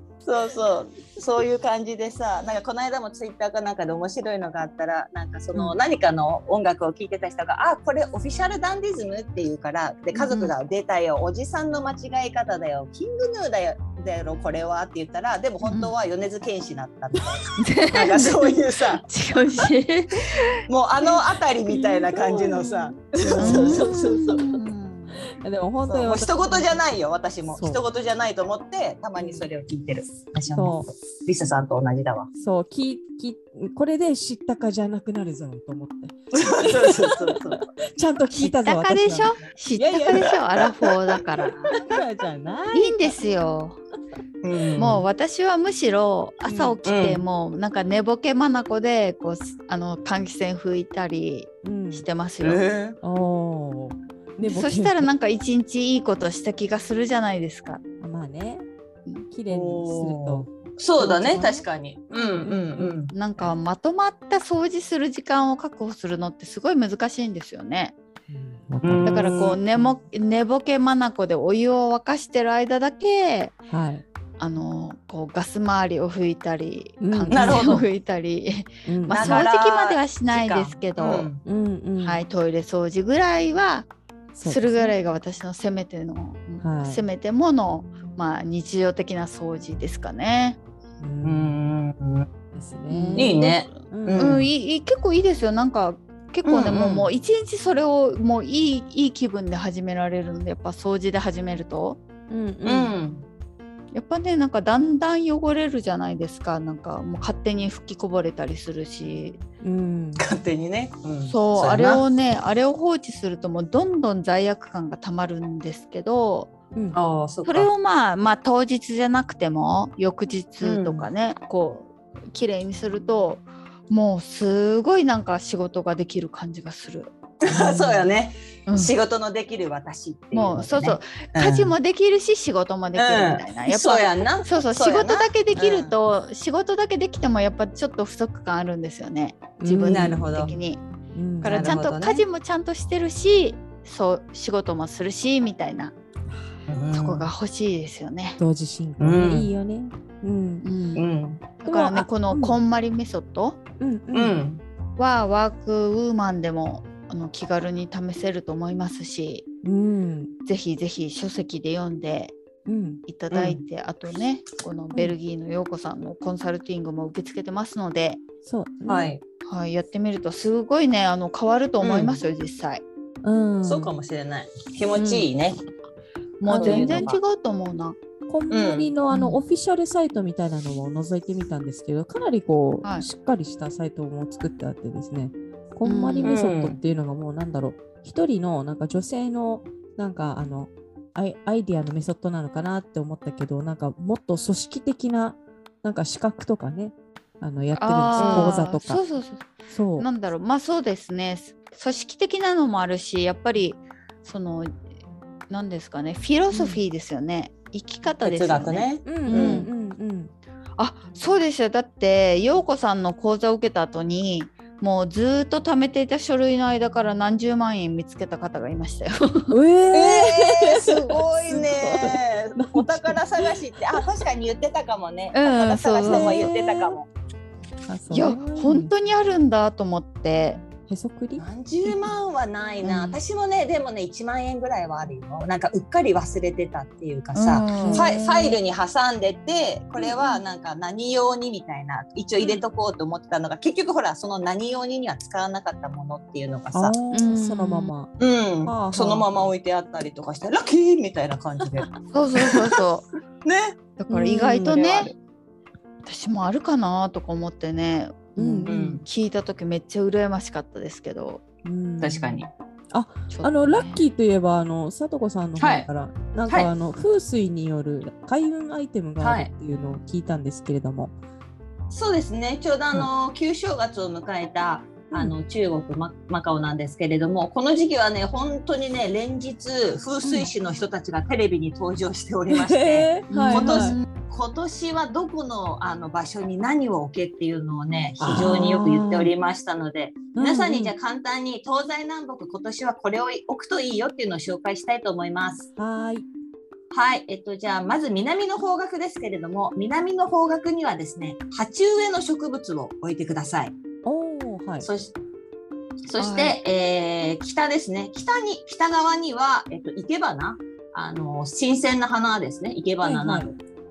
そうそうそういう感じでさなんかこの間もツイッターかなんかで面白いのがあったらなんかそのうん何かの音楽を聴いてた人が「あこれオフィシャルダンディズム」っていうからで家族が「出たよおじさんの間違い方だよキングヌーだよだろこれは」って言ったらでも本当は米津玄師だったみた いな,、なんかそういうさ違うし。もうあの辺りみたいな感じのさそうそうそうそう。うんでも本当にもう人事じゃないよ私もそう人事じゃないと思ってたまにそれを聞いてる私はもそうリサさんと同じだわう、そう、き、き、これで知ったかじゃなくなるぞと思っそうそうそうそうて。ちゃんと聞知っいたぞ。たかでしょ私知ったかいやいでしょアラフォーだから。はじゃない。いいんですよ。うんもう私はむしろ朝起きてうんもうなんか寝ぼけまなこでこうすあの換気扇拭いたりうんしてますよ。えーおおー。ねそしたらなんか一日いいことした気がするじゃないですか。僕まあね。綺麗にすると。そうだね確かにうんうんなんかまとまった掃除する時間を確保するのってすごい難しいんですよね。わうるんだからこううん寝も寝ぼけまなこでお湯を沸かしてる間だけはい。あのこうガス周りを拭いたりうん換気なるほ扇どを拭いたり、うんまあ、なが掃ら除機まではしないですけうど、んうんうん。はい、トイレ掃除ぐらいはそうですね。するぐらいが私のせめての、はいせめてもの、まあ、日常的な掃除ですかね。う。うんんですね。いいねう。うんん、んいいいい結構いいですよなんか結構ね、うんうんもうもう一日それをもういいいい気分で始められるのでやっぱ掃除で始めるとうんううん。んやっぱねなんかだんだん汚れるじゃないですかなんかもう勝手に吹きこぼれたりするし、うん。勝手にねうんそうあやれなをねあれを放置するともうどんどん罪悪感がたまるんですけどうんああそそっかれをまあまあ当日じゃなくても翌日とかね、こう綺麗にするともうすごいなんか仕事ができる感じがする。 そうよねうん仕事のできる私っていのもでうねそうそう、うん家事もできるし仕事もできるみたいな、やっそうぱやんなそうそうそう仕やな事だけできると、仕事だけできてもやっぱちょっと不足感あるんですよね自分なるほど的に、うんだからちゃんとなるほどね家事もちゃんとしてるしそう仕事もするしみたいな、うんそこが欲しいですよね、同時進行うんねいいよね。うんう。、うんんだからでもあねこのうんこんまりメソッドうんう。うんんはワークウーマンでもあの気軽に試せると思いますしうん。ぜひぜひ書籍で読んでうん。いただいて、あとねこのベルギーの陽子さんのコンサルティングも受け付けてますので、そう、ね。は。い、はい、やってみるとすごいねあの変わると思いますよ、実際うん。そうかもしれない。気持ちいいね。もう全然違そういうと思うなコンパニのあうのんオフィシャルサイトみたいなのを覗いてみたんですけど、かなりこはういしっかりしたサイトも作ってあってですね、コンマリメソッドっていうのがもうなんだろう、一人のなんか女性のなんかあのアイアイディアのメソッドなのかなって思ったけど、なんかもっと組織的ななんか資格とかね、あのやってるんです、講座とそかう。そうそうそう。なんだろうまあそうですね組織的なのもあるしやっぱりその何ですかねフィロソフィーですよね、生き方です哲よ学ねね。うんうんうんうん。あそうですよだって陽子さんの講座を受けた後にもうずーっと貯めていた書類の間から何十万円見つけた方がいましたよ。えええ ー、すごいね。お宝探しって、あ、確かに言ってたかもね。おうん宝探しとも言ってたかも。あそういや本当にあるんだと思ってへそくり何十万はないな。うん私もね、でもね、1万円ぐらいはあるよ。なんかうっかり忘れてたっていうかさ。うんファイファイルに挟んでてこれはなんか何用にみたいな一応入れとこうと思ってたのが結局ほらその何用にには使わなかったものっていうのがあさ、ーうんそのまま。うんはあはあそのまま置いてあったりとかしてラッキーみたいな感じでねそうそうそうそうだから意外とそれはあねる私もあるかなとか思ってね、うんうん聞いた時めっちゃ羨ましかったですけどうん確かに。ちょっとねあのラッキーといえばあのさとこさんの方から、なんか、はいあの風水による開運アイテムがあるっていうのを聞いたんですけれども、そうですねちょうどあの旧正月を迎えたうんあの中国ママカオなんですけれどもこの時期はね本当にね連日風水師の人たちがテレビに登場しておりまし て。へーはい今は年い今年はどこのあの場所に何を置けっていうのをね非常によく言っておりましたので皆さんにじゃあ簡単に東西南北今年はこれを置くといいよっていうのを紹介したいと思います。うんうんはーいはい、えっと、じゃあまず南の方角ですけれども南の方角にはですね鉢植えの植物を置いてください。おーはいそしそして、はえー北ですね北に北側には、えっと、生け花あの新鮮な花ですね生け花なうど、ん